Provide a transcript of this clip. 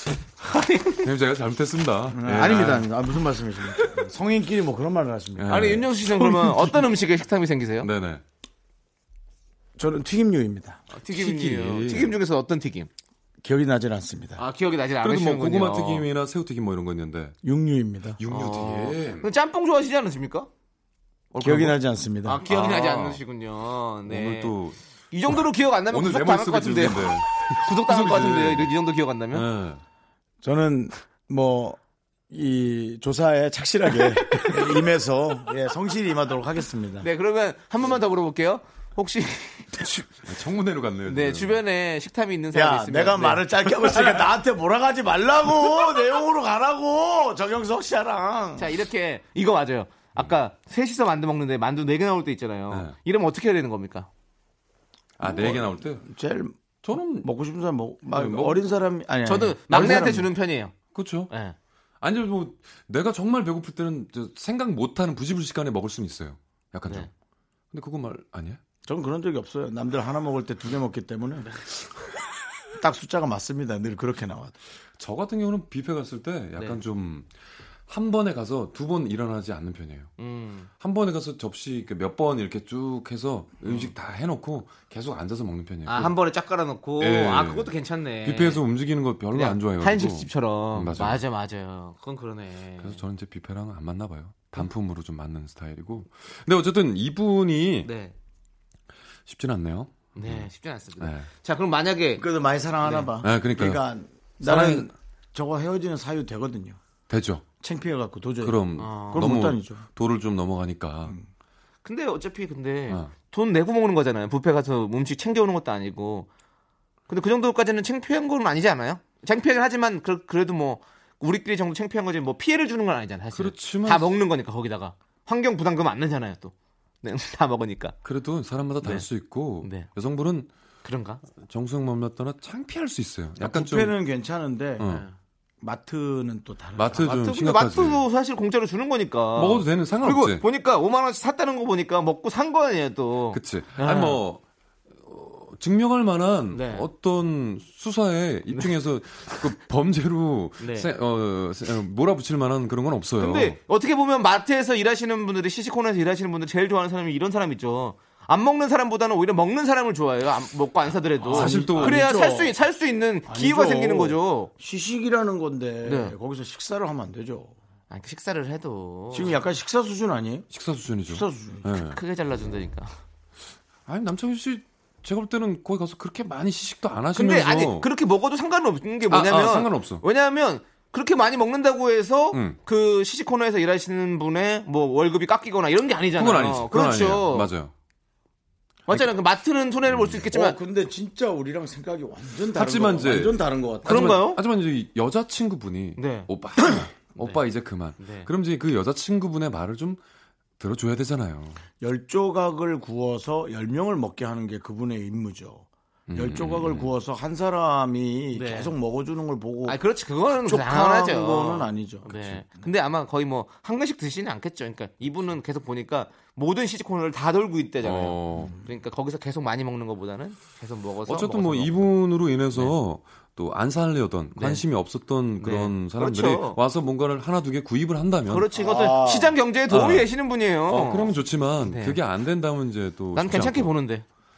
형님 제가 잘못했습니다. 아, 예. 아닙니다, 아닙니다. 아, 무슨 말씀이십니까? 성인끼리 뭐 그런 말을 하십니까? 예. 아니 아, 윤정수 씨는 그러면 어떤 음식에 식탐이 생기세요? 네네. 저는 튀김류입니다. 튀김이요. 튀김. 튀김 중에서 어떤 튀김? 기억이 나질 않습니다. 아 기억이 나질 그래도 뭐 않으시는군요. 고구마 튀김이나 새우 튀김 뭐 이런 거 있는데 어, 육류입니다. 육류 튀김. 그럼 짬뽕 좋아하시지 않으십니까? 뭐- 기억이 나지 않습니다. 아 기억이 아. 나지 않으시군요. 네. 오늘 또 이 정도로 기억 안 나면 오늘 구속 내 당할 머리 것 쓰고 같은데요. 지는데. 예. 구속 당할 것 구속이지. 같은데요. 이 정도 기억 안 나면. 저는 뭐 이 조사에 착실하게 임해서 예, 성실히 임하도록 하겠습니다. 네 그러면 한 번만 더 물어볼게요. 혹시 아, 청문회로 갔네요. 네 지금. 주변에 식탐이 있는 사람이 야, 있으면 내가 네. 말을 짧게 하고 있으니까 나한테 몰아가지 말라고 내용으로 가라고 정영석 씨랑. 자 이렇게 이거 맞아요. 아까 셋이서 만두 먹는데 만두 네 개 나올 때 있잖아요. 네. 이러면 어떻게 해야 되는 겁니까? 아, 네 개 나올 때? 제일 저는 뭐, 먹고 싶은 사람 먹, 막 네, 먹- 어린 사람이 아니 아니, 저도 어린 막내한테 사람이- 주는 편이에요. 그렇죠. 네. 아니, 뭐, 내가 정말 배고플 때는 저 생각 못하는 부지불식간에 먹을 수는 있어요. 약간 좀. 네. 근데 그거 말 아니야? 전 그런 적이 없어요. 남들 하나 먹을 때 두 개 먹기 때문에 딱 숫자가 맞습니다. 늘 그렇게 나와도. 저 같은 경우는 뷔페 갔을 때 약간 네. 좀, 한 번에 가서 두 번 일어나지 않는 편이에요. 음. 한 번에 가서 접시 몇 번 이렇게 쭉 해서 음식 다 해놓고 계속 앉아서 먹는 편이에요. 아 한 번에 쫙 깔아놓고 예. 아 그것도 괜찮네. 뷔페에서 움직이는 거 별로 그냥 안 좋아해요. 한식집처럼 음, 맞아 맞아요. 맞아요. 그건 그러네. 그래서 저는 이제 뷔페랑 안 맞나 봐요. 네. 단품으로 좀 맞는 스타일이고. 근데 어쨌든 이분이 네. 쉽진 않네요. 네, 쉽지 않습니다. 네. 자, 그럼 만약에 그래도 많이 사랑하나 네. 봐. 네, 그러니까요. 그러니까 나는 사랑은- 저거 헤어지는 사유 되거든요. 되죠. 창피해 갖고 도저히. 그럼 어. 그럼 못 다니죠. 도를 좀 넘어가니까. 근데 어차피 근데 어. 돈 내고 먹는 거잖아요. 뷔페 가서 음식 챙겨오는 것도 아니고. 근데 그 정도까지는 창피한 건 아니지 않아요? 창피하긴 하지만 그, 래도뭐 우리끼리 정도 창피한 거지 뭐 피해를 주는 건 아니잖아요. 사실. 그렇지만- 다 먹는 거니까 거기다가 환경 부담금 안 내잖아요. 또. 네, 다 먹으니까 그래도 사람마다 네. 다를 수 있고 네. 여성분은 그런가? 정수영 맘났더나 창피할 수 있어요. 약간 좀 뷔페는 괜찮은데 어. 마트는 또 다른. 마트 좀 아, 마트 근데 심각하지. 마트도 사실 공짜로 주는 거니까. 먹어도 되는 그리고 상관없지. 그 보니까 5만 원씩 샀다는 거 보니까 먹고 산 거 아니에요 또. 그치. 아니 뭐 어, 증명할 만한 네. 어떤 수사에 입증해서 그 범죄로 네. 세- 어, 세- 어, 몰아붙일 만한 그런 건 없어요. 근데 어떻게 보면 마트에서 일하시는 분들이 시시코너에서 일하시는 분들 제일 좋아하는 사람이 이런 사람 있죠. 안 먹는 사람보다는 오히려 먹는 사람을 좋아해요. 안- 먹고 안 사더라도 사실 또 그렇죠. 그래야 아니죠. 살 수 살 수 있는 기회가 아니죠. 생기는 거죠. 시식이라는 건데 네. 거기서 식사를 하면 안 되죠. 아니, 그 식사를 해도 지금 약간 식사 수준 아니에요? 식사 수준이죠. 식사 수준. 예. 크게 잘라준다니까. 아니 남창희 씨 제가 볼 때는 거기 가서 그렇게 많이 시식도 안 하시면서 근데 아니 그렇게 먹어도 상관없는 게 아, 아, 뭐냐면 상관없어. 왜냐하면 그렇게 많이 먹는다고 해서 음. 그 시식 코너에서 일하시는 분의 뭐 월급이 깎이거나 이런 게 아니잖아요. 그건 아니지. 그건 렇죠 아니에요. 맞아요. 맞잖아요. 그 마트는 손해를 볼 수 있겠지만 어, 그 근데 진짜 우리랑 생각이 완전 다른 하지만 거, 이제- 완전 다른 것 같아요. 그런가요? 하지만 이제 여자친구분이 네. 오빠 그만, 오빠 이제 그만. 네. 그럼 이제 그 여자친구분의 말을 좀 들어줘야 되잖아요. 열 조각을 구워서 열 명을 먹게 하는 게 그분의 임무죠. 열 조각을 구워서 한 사람이 음. 네. 계속 먹어주는 걸뭐 보고 아 그렇지 그거는 족한 당연하죠. 거는 아니죠. 네. 음. 근데 아마 거의 뭐 한 개씩 드시는 않겠죠. 그러니까 이분은 계속 보니까 모든 시식 코너를 다 돌고 있대잖아요. 어. 그러니까 거기서 계속 많이 먹는 것보다는 계속 먹어서 먹어서 어쨌든 뭐 먹고. 네. 이분으로 인해서 또 안 살려던 관심이 없었던 그런 네. 사람들이 그렇죠. 와서 뭔가를 하나 두 개 구입을 한다면 그렇지 이것도 시장 경제에 도움이 되시는 분이에요. 어, 그러면 좋지만 네. 그게 안 된다면 이제 또 난 쉽지 괜찮게 않고. 보는데